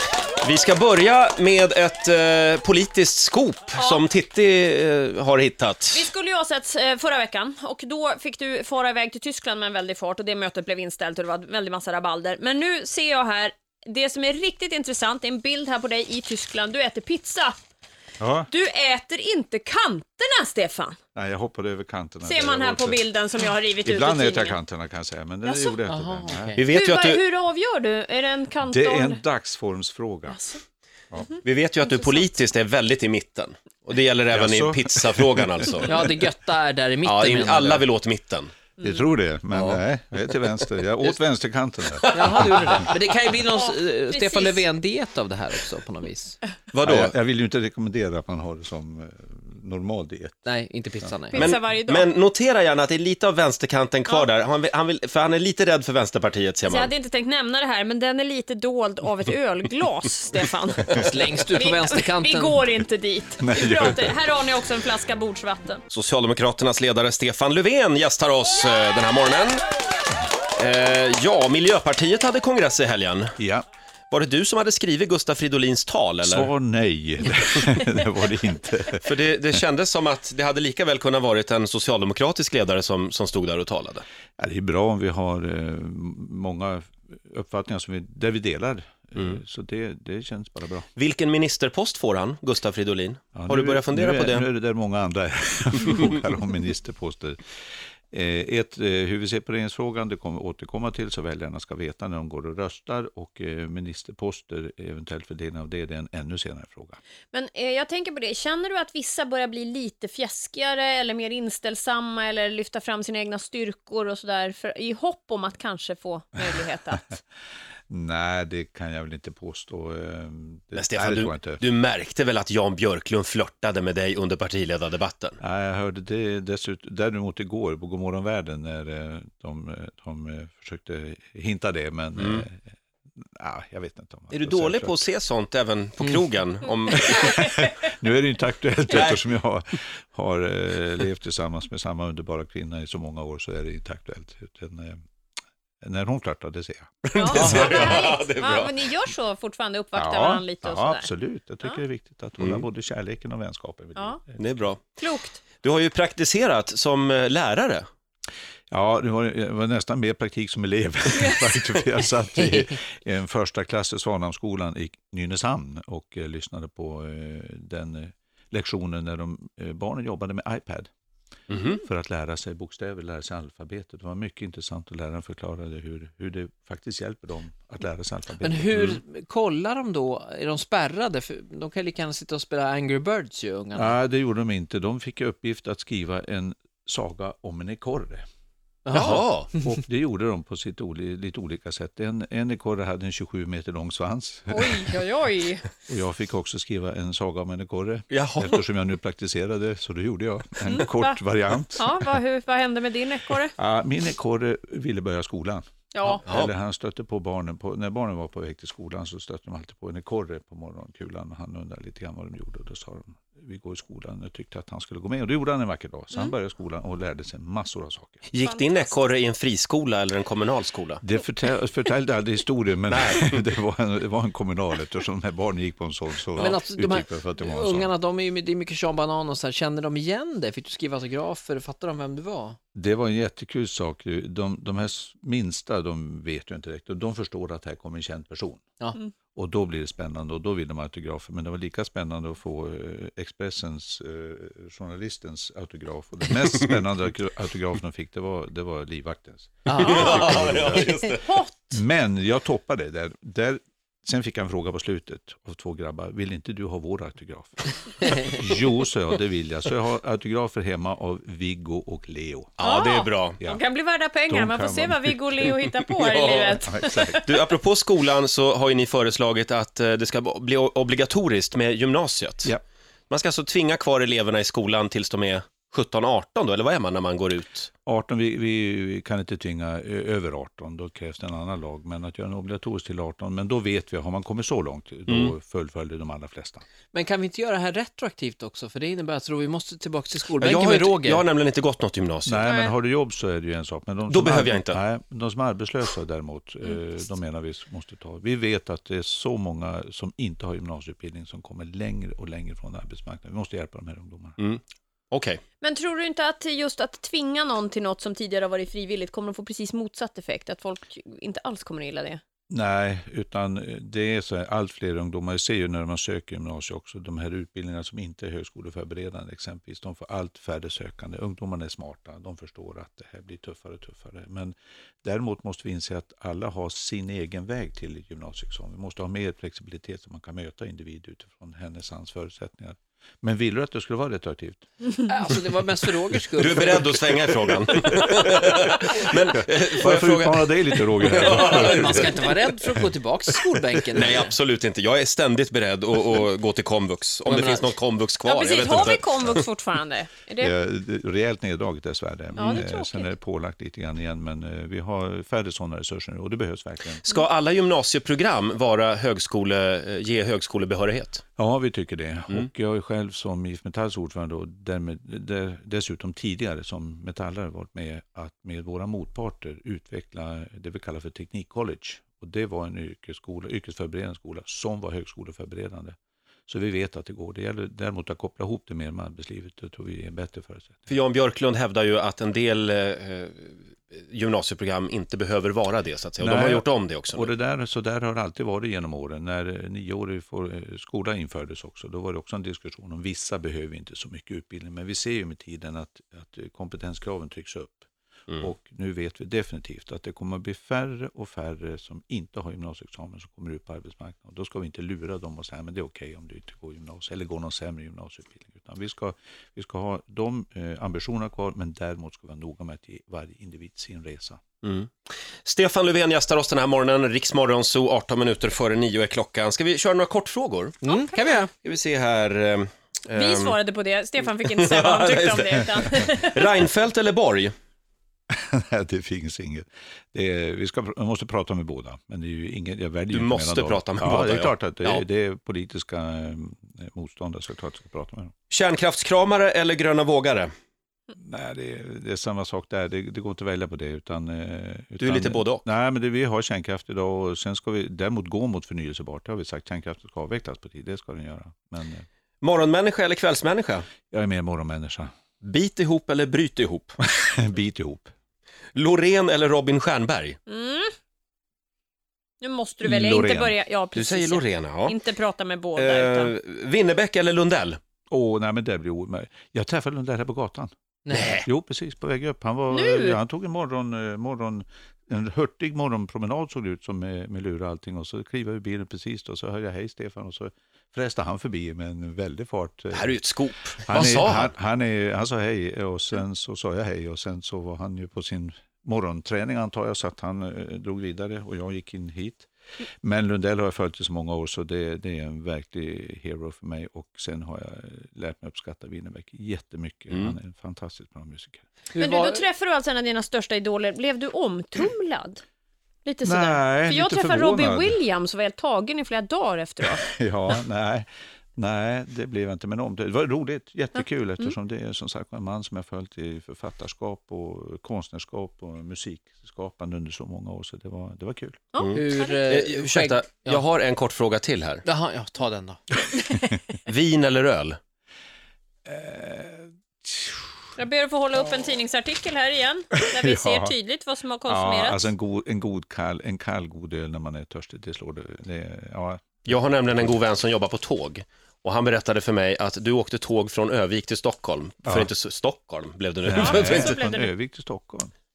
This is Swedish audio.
Vi ska börja med ett eh, politiskt skop som Titti eh, har hittat. Vi skulle ju ha setts eh, förra veckan och då fick du fara iväg till Tyskland med en väldig fart och det mötet blev inställt och det var en väldig massa rabalder. Men nu ser jag här, det som är riktigt intressant är en bild här på dig i Tyskland. Du äter pizza. Ja. Du äter inte kanterna, Stefan. Nej, jag hoppade över kanterna. Ser man Det här var på inte- bilden som jag har rivit Ibland ut ur äter jag tidningen. kanterna kan jag säga, men det Jaså? gjorde jag inte. Aha, den. Nej. Vi vet, ju hur, att du, hur avgör du? Är det en Alltså, kant Det och- är en dagsformsfråga. vi vet ju att du politiskt är väldigt i mitten. Och det gäller även i Jaså? pizzafrågan alltså. Ja, det götta är där i mitten Ja, in, menar alla du? vill åt mitten. Jag tror det, men nej, jag är till vänster. Jag åt vänsterkanten där. Jaha, du gjorde det. Men det kan ju bli någon Ja, eh, precis. Stefan Löfven-diet av det här också på något vis. Vadå? Nej, jag, jag vill ju inte rekommendera att man har det som eh, normal diet. Nej, inte pizza, nej. Men- Men, Pizza varje dag. men notera gärna att det är lite av vänsterkanten kvar där. Han vill, han vill, för han är lite rädd för Vänsterpartiet ser Så jag man. hade inte tänkt nämna det här, men den är lite dold av ett ölglas, Stefan. Fast längst ut på Vi- vänsterkanten. Vi går inte dit. Nej, vi gör pratar. inte. Här har ni också en flaska bordsvatten. Socialdemokraternas ledare Stefan Löfven gästar oss eh, den här morgonen. Eh, ja, Miljöpartiet hade kongress i helgen. Ja, Var det du som hade skrivit Gustaf Fridolins tal eller? svar nej. det var det inte. För det, det kändes som att det hade lika väl kunnat varit en socialdemokratisk ledare som, som stod där och talade. Ja, det är bra om vi har eh, många uppfattningar som vi, där vi delar. Eh, Så det, det känns bara bra. Vilken ministerpost får han, Gustaf Fridolin? Ja, Har du nu- börjat fundera nu är, på det? Nu är det där många andra frågar om ministerposter. Eh, ett, eh, hur vi ser på regeringsfrågan, det kommer vi återkomma till, så väljarna ska veta när de går och röstar. Och eh, ministerposter, eventuellt fördelning av det, det är en ännu senare fråga. Men eh, jag tänker på det, känner du att vissa börjar bli lite fjäskigare eller mer inställsamma eller lyfta fram sina egna styrkor och sådär för- i hopp om att kanske få möjlighet att... Nej, det kan jag väl inte påstå. Eh, det, Men nej, Stefan, det tror jag du, inte. du märkte väl att Jan Björklund flörtade med dig under partiledardebatten? Nej, jag hörde det dessutom, däremot igår på Godmorgon Världen när eh, de, eh, de eh, försökte hinta det, men eh, ah, jag Mm. vet inte. Om man Mm. Är du ska säga dålig så. på att se sånt även på krogen? Om, Nu är det inte aktuellt Nej. eftersom jag har, har eh, levt tillsammans med samma underbara kvinna i så många år så är det inte aktuellt. Utan, eh, när hon flörtar, det ser jag. Ja, det ser jag. ja, Det är bra. ja, men ni gör så fortfarande, uppvaktar varandra lite och ja sådär. absolut. Jag tycker Ja. det är viktigt att hålla Mm. både kärleken och vänskapen vid liv. Ja. det är bra. Klokt. Du har ju praktiserat som eh, lärare. Ja, det var, det var nästan mer praktik som elev. Faktiskt, för jag satt i en första klass i Svanhamnsskolan i Nynäshamn och eh, lyssnade på eh, den eh, lektionen när de, eh, barnen jobbade med iPad. Mhm. för att lära sig bokstäver, lära sig alfabetet. Det var mycket intressant och läraren förklarade hur, hur det faktiskt hjälper dem att lära sig alfabetet. Mm. Men hur Mm. kollar de då? Är de spärrade? För de kan ju lika gärna sitta och spela Angry Birds ju, ungarna. Nej, det gjorde de inte. De fick i uppgift att skriva en saga om en ekorre. Jaha, Och det gjorde de på sitt oli, lite olika sätt. En, en ekorre hade en 27 meter lång svans Oj, oj, oj. och jag fick också skriva en saga om en ekorre. Jaha. Eftersom jag nu praktiserade, så det gjorde jag. En kort variant. Ja, vad, hur, vad hände med din ekorre? Ah, Min ekorre ville börja skolan. Ja. Ja. Eller han stötte på barnen, på, när barnen var på väg till skolan så stötte de alltid på en ekorre på morgonkulan. Han undrade lite grann vad de gjorde och då sa de vi går i skolan. Jag tyckte att han skulle gå med och det gjorde han en vacker dag. Så han började skolan och lärde sig massor av saker. gick din ekorre i en friskola eller en kommunal skola? Det förtäl- förtällde aldrig historien men det, var en, det var en kommunal eftersom när barnen gick på en sån så Men alltså, de här uttryckte jag för att det var en sån. ungarna, de är ju, det är mycket Sean Banan och så här, känner de igen dig? Fick du skriva autografer? Fattar de vem du var? Det var en jättekul sak. De, de här s- minsta, de vet ju inte direkt. Och De förstår att här kommer en känd person. Ja. Mm. Och då blir det spännande och då vill de ha autografer. Men det var lika spännande att få eh, Expressens, eh, journalistens autograf. Och den mest spännande auk- autografen de fick, det var, det var livvaktens. Hot. Men jag toppade där. där Sen fick jag en fråga på slutet av två grabbar. Vill inte du ha vår autograf? jo, sa jag, det vill jag. Så jag har autografer hemma av Viggo och Leo. Ja, det är bra. Ja. De kan bli värda pengar, De man får kan se vara- vad Viggo och Leo hittar på här i livet. Ja, exakt. Du, apropå skolan så har ju ni föreslagit att eh, det ska bli o- obligatoriskt med gymnasiet. Ja. Man ska alltså tvinga kvar eleverna i skolan tills de är 17-18 då, eller vad är man när man går ut? 18, vi, vi vi kan inte tvinga ö- över 18, då krävs det en annan lag. Men att göra en obligatorisk till 18, men då vet vi, har man kommit så långt, då Mm. fullföljer de allra flesta. Men kan vi inte göra det här retroaktivt också? För det innebär att Roger, vi måste tillbaka till jag, skolbänken har med inte- Roger. jag har nämligen inte gått något gymnasium. Nej, Nej. men har du jobb så är det ju en sak. Men de Då som behöver är, jag inte. Mm. Nej, de som är arbetslösa däremot, eh, de menar vi måste ta. Vi vet att det är så många som inte har gymnasieutbildning som kommer längre och längre från arbetsmarknaden. Vi måste hjälpa de här ungdomarna. Okej. Men tror du inte att just att tvinga någon till något som tidigare har varit frivilligt kommer att få precis motsatt effekt? Att folk inte alls kommer att gilla det? Nej, utan eh, det är så här, allt fler ungdomar, jag ser ju när man söker gymnasiet också, de här utbildningarna som inte är högskoleförberedande exempelvis, de får allt färre sökande. Ungdomarna är smarta, de förstår att det här blir tuffare och tuffare. Men däremot måste vi inse att alla har sin egen väg till gymnasieexamen. Vi måste ha mer flexibilitet så man kan möta individer utifrån hennes hans förutsättningar. Men vill du att det skulle vara retroaktivt? Alltså det var mest för Rogers skull. Du är beredd att svänga i frågan. Men eh, får jag Varför fråga? utmana dig lite Roger? Här? Man ska inte vara rädd för att gå tillbaka till skolbänken. Nej, absolut inte. Jag är ständigt beredd att, att gå till komvux, om Jag det menar- finns någon komvux kvar. Ja, Jag precis. vet Har inte. vi komvux fortfarande? Är det... Eh, det- Rejält neddraget dessvärre. Ja, det är Eh, tråkigt. Sen är det pålagt lite grann igen, men eh, vi har färre sådana resurser nu och det behövs verkligen. Ska alla gymnasieprogram vara högskole, eh, ge högskolebehörighet? Ja, vi tycker det. Och jag är själv som IF Metalls ordförande och därmed, de- dessutom tidigare som metallare varit med att med våra motparter utveckla det vi kallar för teknikcollege. Och det var en yrkesskola, yrkesförberedande skola som var högskoleförberedande. Så vi vet att det går. Det gäller däremot att koppla ihop det mer med arbetslivet. Det tror vi är bättre förutsättningar. För Jan Björklund hävdar ju att en del eh, gymnasieprogram inte behöver vara det, så att säga. Och de Nej. har gjort om det också. Och det där, så där har det alltid varit genom åren. När eh, nioårig for- eh, skola infördes också, då var det också en diskussion om vissa behöver inte så mycket utbildning. Men vi ser ju med tiden att, att eh, kompetenskraven trycks upp. Mm. Och nu vet vi definitivt att det kommer att bli färre och färre som inte har gymnasieexamen som kommer ut på arbetsmarknaden. Och då ska vi inte lura dem och säga men det är okej om du inte går gymnasiet eller går någon sämre gymnasieutbildning. Utan vi ska, vi ska ha de eh, ambitionerna kvar men däremot ska vi vara noga med att ge varje individ sin resa. Mm. Stefan Löfven gästar oss den här morgonen, Riksmorgon, så 18 minuter före nio är klockan. Ska vi köra några kortfrågor? Mm, kan vi göra. Ska vi se här. ehm, Vi ehm, svarade på det. Stefan fick inte säga vad han tyckte om det. Utan... Reinfeldt eller Borg? Nej, det finns inget. Det är, vi ska, vi måste prata med båda, men det är ju ingen, jag väljer Du ju inte måste mellan dem. prata med ja, båda, Det ja. är klart att det, Ja. det är politiska eh, motståndare, så klart ska jag prata med dem. Kärnkraftskramare eller gröna vågare? Nej, det, är- det är samma sak där. Det, det går inte att välja på det. Utan, eh, utan, Du är lite både och. Nej, men det, vi har kärnkraft idag och sen ska vi däremot gå mot förnyelsebart. Det har vi sagt. Kärnkraften ska avvecklas på tid, det ska den göra. Men eh, Morgonmänniska eller kvällsmänniska? jag är mer morgonmänniska. Bit ihop eller bryt ihop? Bit ihop. Loreen eller Robin Stjernberg? Mm. Nu måste du välja, Loreen. inte börja... Ja, Du precis. säger Loreen, ja. Inte prata med båda, utan... Eh, Winnerbäck eller Lundell? Åh, nej men det blir omöjligt. Jag träffade den där här på gatan. Nej. Jo, precis, på väg upp. Han, var, Nu? ja, han tog en morgon, eh, morgon en hurtig morgonpromenad såg det ut som med, med lura och allting och så kliver jag ur bilen precis då, så hör jag hej Stefan och så fräste han förbi med en väldig fart. eh, Det här är ju ett scoop. han Vad är- sa han? han? Han, är, han sa hej och sen så sa jag hej och sen så var han ju på sin morgonträning antar jag så att han eh, drog vidare och jag gick in hit. Men Lundell har jag följt i så många år så det, det är en verklig hero för mig och sen har jag eh, lärt mig uppskatta Winnerbäck jättemycket. Han är en fantastiskt bra musiker. Hur Men du, var- då träffar du alltså en av dina största idoler. Blev du omtumlad? Lite Nej, sådär. För jag lite träffade förvånad. Robbie Williams och var helt tagen i flera dagar efteråt. Ja, nej. Nej, det blev jag inte. Men om det. det var roligt, jättekul eftersom det är som sagt en man som jag följt i författarskap och konstnärskap och musikskapande under så många år. Så det var, det var kul. Ja, Hur... Eh, Eh, ursäkta, skägg- jag har en kort fråga till här. Jaha, ja, ta den då. Vin eller öl? Jag ber att få hålla upp en tidningsartikel här igen, där vi Ja. ser tydligt vad som har Ja, konsumerats. alltså en god, en god kall, en kall god öl när man är törstig, det slår det. det ja. Jag har nämligen en god vän som jobbar på tåg. Och han berättade för mig att du åkte tåg från Övik till Stockholm. För Ja. inte så- Stockholm blev det nu. Ja, För inte- så blev från det nu. Övik till Stockholm.